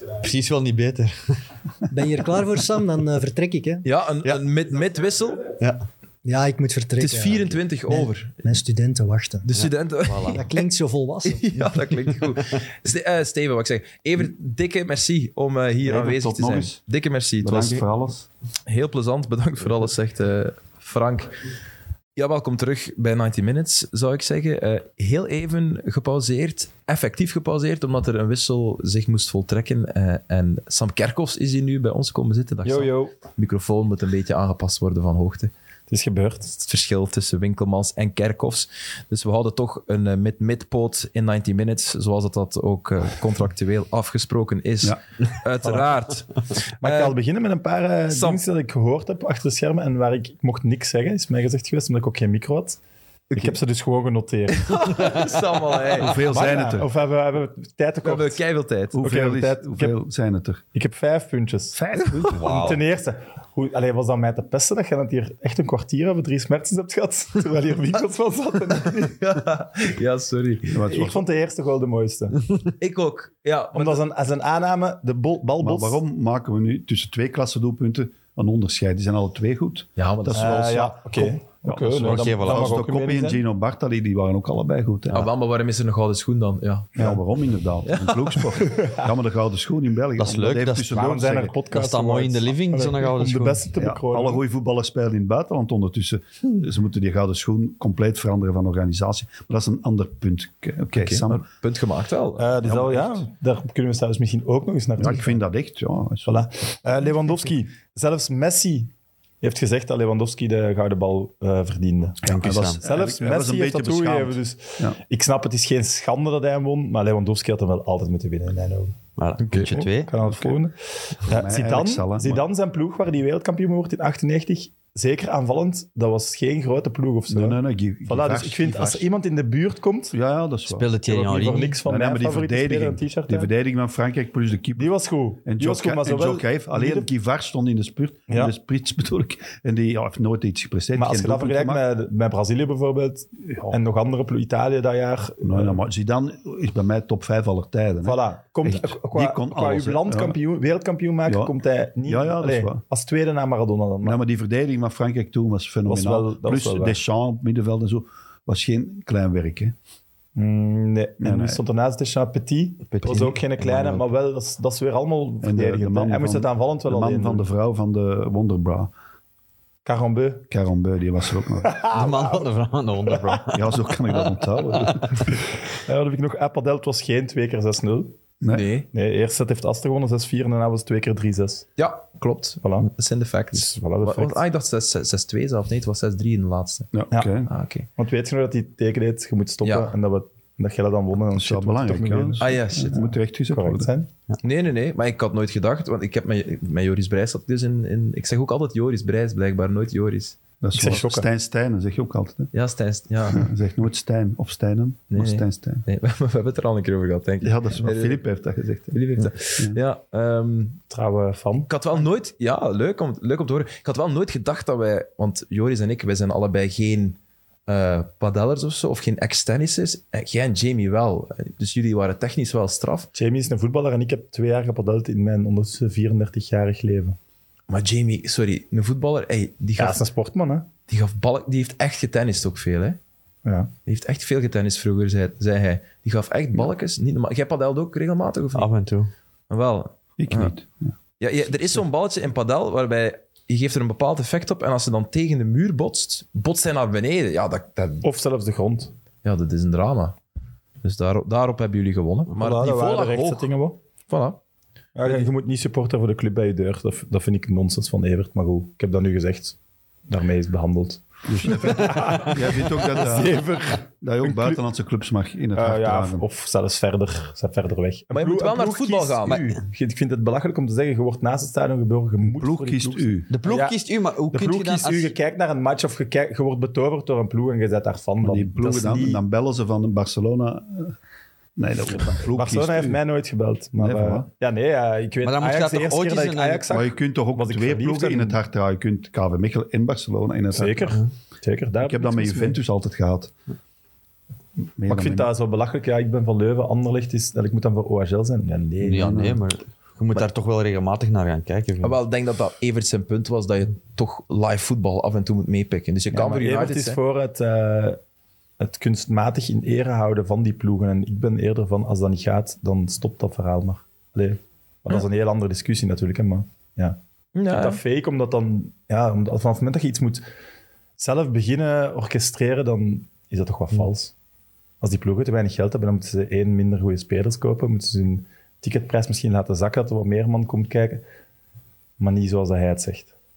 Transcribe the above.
Precies wel niet beter. Ben je er klaar voor, Sam? Dan eh, vertrek ik, hè. ja, een, een mid, midwissel. Ja. Ja, ik moet Het vertrekken. is 24 over. Mijn studenten wachten. De studenten... Dat klinkt zo volwassen. Ja, dat klinkt goed. Ste- eh, Steven, wat ik zeg. Even dikke merci om eh, hier Evert, aanwezig tot te nog zijn. eens. Dikke merci. Het Bedankt was voor alles. heel plezant. Bedankt voor alles, zegt eh, Frank. Ja, welkom terug bij 90 Minutes, zou ik zeggen. Eh, heel even gepauzeerd, effectief gepauzeerd, omdat er een wissel zich moest voltrekken. Eh, en Sam Kerkhoffs is hier nu bij ons komen zitten. Dag, Sam. Jojo, De microfoon moet een beetje aangepast worden van hoogte. het is gebeurd. Het verschil tussen Winkelmans en Kerkhoffs. Dus we houden toch een eh, mid-midpoot in 90 minutes, zoals dat, dat ook eh, contractueel afgesproken is. Ja. Uiteraard. Maar ik Eh, ga al beginnen met een paar eh Sam. dingen die ik gehoord heb achter de schermen en waar ik, ik mocht niks zeggen, is mij gezegd geweest, omdat ik ook geen micro had. Ik heb ze dus gewoon genoteerd. Sam al, hey. Hoeveel zijn Maar, het er? Of hebben we, hebben we tijd We hebben tekort? keiveel tijd. Hoeveel, Oké, is- tijd- ik hoeveel zijn het er? Ik heb vijf puntjes. Vijf punten. Ten eerste, hoe, allee, was dat mij te pesten dat je dat hier echt een kwartier over drie smertens hebt gehad, terwijl hier winkels van zaten? Ja, sorry. ik vond de eerste wel de mooiste. Ik ook. Ja, maar Omdat zijn, zijn aanname, de bol, Maar balbos... waarom maken we nu tussen twee klassen doelpunten een onderscheid? Die zijn alle twee goed. Ja, maar dat dat is Eh, wel ja, oké. Oké, dat is nee, wel dan- geen dan wel mag Als ook de uw mening Koppi en zijn. Gino Bartali, die waren ook allebei goed. Hè? Ah, wel, maar waarom is er een gouden schoen dan? Ja. Ja, waarom inderdaad? Een ploegsport. Ja, maar de gouden schoen in België. Dat is om leuk, even dat is- tussendoor Waarom te zijn er zeggen. podcasts? Dat staat mooi in de living, zo'n gouden Om de schoen. beste te Ja, bekronen. Hmm. alle goede voetballers spelen in het buitenland ondertussen. Ze moeten die gouden schoen compleet veranderen van organisatie. Maar dat is een ander punt. Oké, Oké, Sam. maar punt gemaakt wel. Eh, dus Ja, al, maar ja, daar kunnen we zelfs misschien ook nog eens naar Ja, terug. ik vind dat echt. Ja, is wel- Voilà. Eh, Lewandowski, zelfs Messi heeft gezegd dat Lewandowski de gouden bal eh, verdiende. Dank u, Hij was- Sam. Zelfs hij was Messi een heeft dat beetje toegegeven. beschaamd. Dus Ja. ik snap, het is geen schande dat hij hem won, maar Lewandowski had hem wel altijd moeten winnen in mijn ogen. Maar puntje twee. Ik ga naar het volgende. mij Eh, eigenlijk Zidane, zal, hè, maar- Zidane, zijn ploeg waar hij wereldkampioen wordt in 98, zeker aanvallend, dat was geen grote ploeg of zo. Nee, nee, nee. Guy- Guy Voilà, dus Vargas, ik vind, Guy als er Vargas. iemand in de buurt komt, Ja, ja, dat is waar. Speelde ik heb Thierry ook Henry liever niet. niks van Nee, nee, mijn maar die favoriete speler verdediging, een t-shirt. die hè. verdediging van Frankrijk plus de keeper. Die was goed. En die was goed, maar zowel... Jokke heeft alleen midden- Guy stond in de spurt, Ja. in de sprits bedoel ik. En die ja, heeft nooit iets gepresteerd. Maar geen als je dat doelpunt vergelijkt gemaakt. met, met Brazilië bijvoorbeeld, en nog andere ploeg, Italië dat jaar... Nee, nee, maar Zidane is bij mij top 5 aller tijden. hè. Voilà. Komt, Echt. qua Die kon qua alles, uw hè. landkampioen, wereldkampioen maken, Ja. komt hij niet... Ja, ja, dat is waar. Als tweede na Maradona dan. Nou, maar die verdediging van Frankrijk toen was fenomenaal. wel- dat was Plus wel waar. Deschamps op middenveld en zo. Was geen klein werk, hè. Mm, nee. En nee. wie stond ernaast Deschamps Petit. Petit. was ook geen kleine, maar wel, dat is, dat is weer allemaal verdedigend. hè. Hij moest het aanvallend wel de man alleen van de doen. vrouw van de Wonderbra. Carambeu. Carambeu, die was er ook nog. De man van de vrouw aan de onderbroek. ja, zo kan ik dat onthouden. Ja, dan heb ik nog Appadel. Het was geen 2 keer 6-0. Nee. Nee. Nee, eerst set heeft Aster gewonnen, 6-4. En daarna was het 2 keer 3-6. Ja, klopt. Voilà. Dat zijn de facts. Dus, voilà, de Wa- facts. Ah, ik dacht 6 6 2 zelf. Nee, het was 6-3 in de laatste. Ja, oké. Ah, oké. Want weet je nog dat hij het teken deed, je moet stoppen Ja. en dat, we, dat jij dat dan won. En Dat is wel belangrijk, ja. Dat Ah ja, shit. Dat moet recht gezet correct worden. zijn. Nee, nee, nee. Maar ik had nooit gedacht, want ik heb met, met Joris Brijs zat ik dus in, in... Ik zeg ook altijd Joris Brijs, blijkbaar nooit Joris. Dat is Ik zeg wel- Jokke. Stijn Stijnen zeg je ook altijd, hè. Ja, Stijn... Ja. Hij zegt nooit Stijn of Stijnen, Nee, maar nee. Stijn Stijn. Nee, we hebben het er al een keer over gehad, denk ik. Ja, dat is wat Nee, Filip heeft dat gezegd. hè. Jullie weten dat. Ja, ehm, Trouwe fan. Ik had wel nooit, ja, leuk om, leuk om te horen. Ik had wel nooit gedacht dat wij, want Joris en ik, wij zijn allebei geen eh padellers of zo, of geen ex-tennissers. En Jij en Jamie wel. Dus jullie waren technisch wel straf. Jamie is een voetballer en ik heb twee jaar gepadeld in mijn ondertussen 34-jarig leven. Maar Jamie, sorry, een voetballer, ey, die, Ja, gaf, dat is een sportman, hè? die, gaf balk, die heeft echt getennist ook veel. Hè? Die Ja. heeft echt veel getennist vroeger, zei, zei hij. Die gaf echt balkjes. Niet normaal. Jij padelt ook regelmatig of niet? Af en toe. Wel. Ik niet. Ja, je- er is zo'n balletje in padel waarbij je geeft er een bepaald effect op en als ze dan tegen de muur botst, botst hij naar beneden. Ja, dat, dat, Of zelfs de grond. Ja, dat is een drama. Dus daarop, daarop hebben jullie gewonnen. Maar Voilà, het dat niveau waren de lag hoog. rechtzettingen wel. Voilà. Ja, je, je moet niet supporter voor de club bij je deur. Dat, dat vind ik nonsens van Evert. Maar goed, ik heb dat nu gezegd. Daarmee is het behandeld. Jij vindt ook dat, eh, dat je ook buitenlandse clubs mag in het Eh, hart ja, dragen. of, of zelfs verder, zelfs verder weg. Een Maar je moet wel een naar het voetbal kiest gaan, maar- u. Ik vind het belachelijk om te zeggen, je wordt naast het stadion geboren. Je moet ploeg voor die kiest stemmen. u. De ploeg Ja. kiest u, maar hoe De kun ploeg je dan... kiest u, je Als... kijkt naar een match of je, kijkt- je wordt betoverd door een ploeg en je bent daar fan Maar van. die ploegen Dat dan, is niet- dan bellen ze van Barcelona. eh, Nee, dat wordt dan ploeg Barcelona kiest heeft u. mij nooit gebeld. Maar, Nee, eh, voilà. ja, nee, ja, ik weet Maar dan moet je dat Ajax, de toch eerste ooit keer dat eens ik een- Ajax zag, Maar je kunt toch ook was ik twee verliefd ploegen in en- het hart dragen. Je kunt KV Mechelen en Barcelona in het hart Zeker, zeker. Daar Ik heb ik dat met niks mee. Juventus altijd gehad. Meer Maar dan ik vind met- dat zo belachelijk. Ja, ik ben van Leuven, Anderlecht is... en Ik moet dan voor OHL zijn. Ja, nee. Ja, nee, maar je moet daar toch wel regelmatig naar gaan kijken. vind Maar Ah, ik. wel, ik denk dat dat Evert zijn punt was, dat je toch live voetbal af en toe moet meepikken. Dus je Ja, kan maar voor Evert United is zijn. voor het, eh, het kunstmatig in ere houden van die ploegen. En ik ben eerder van, als dat niet gaat, dan stopt dat verhaal maar. Allee, maar dat is een heel andere discussie natuurlijk. Hè, maar ja. Ik vind Ja, dat fake, omdat dan... Ja, omdat, vanaf het moment dat je iets moet zelf beginnen orchestreren, dan is dat toch wat vals. Als die ploegen te weinig geld hebben, dan moeten ze één minder goede spelers kopen. Moeten ze hun ticketprijs misschien laten zakken, dat er wat meer man komt kijken. Maar niet zoals dat hij het zegt.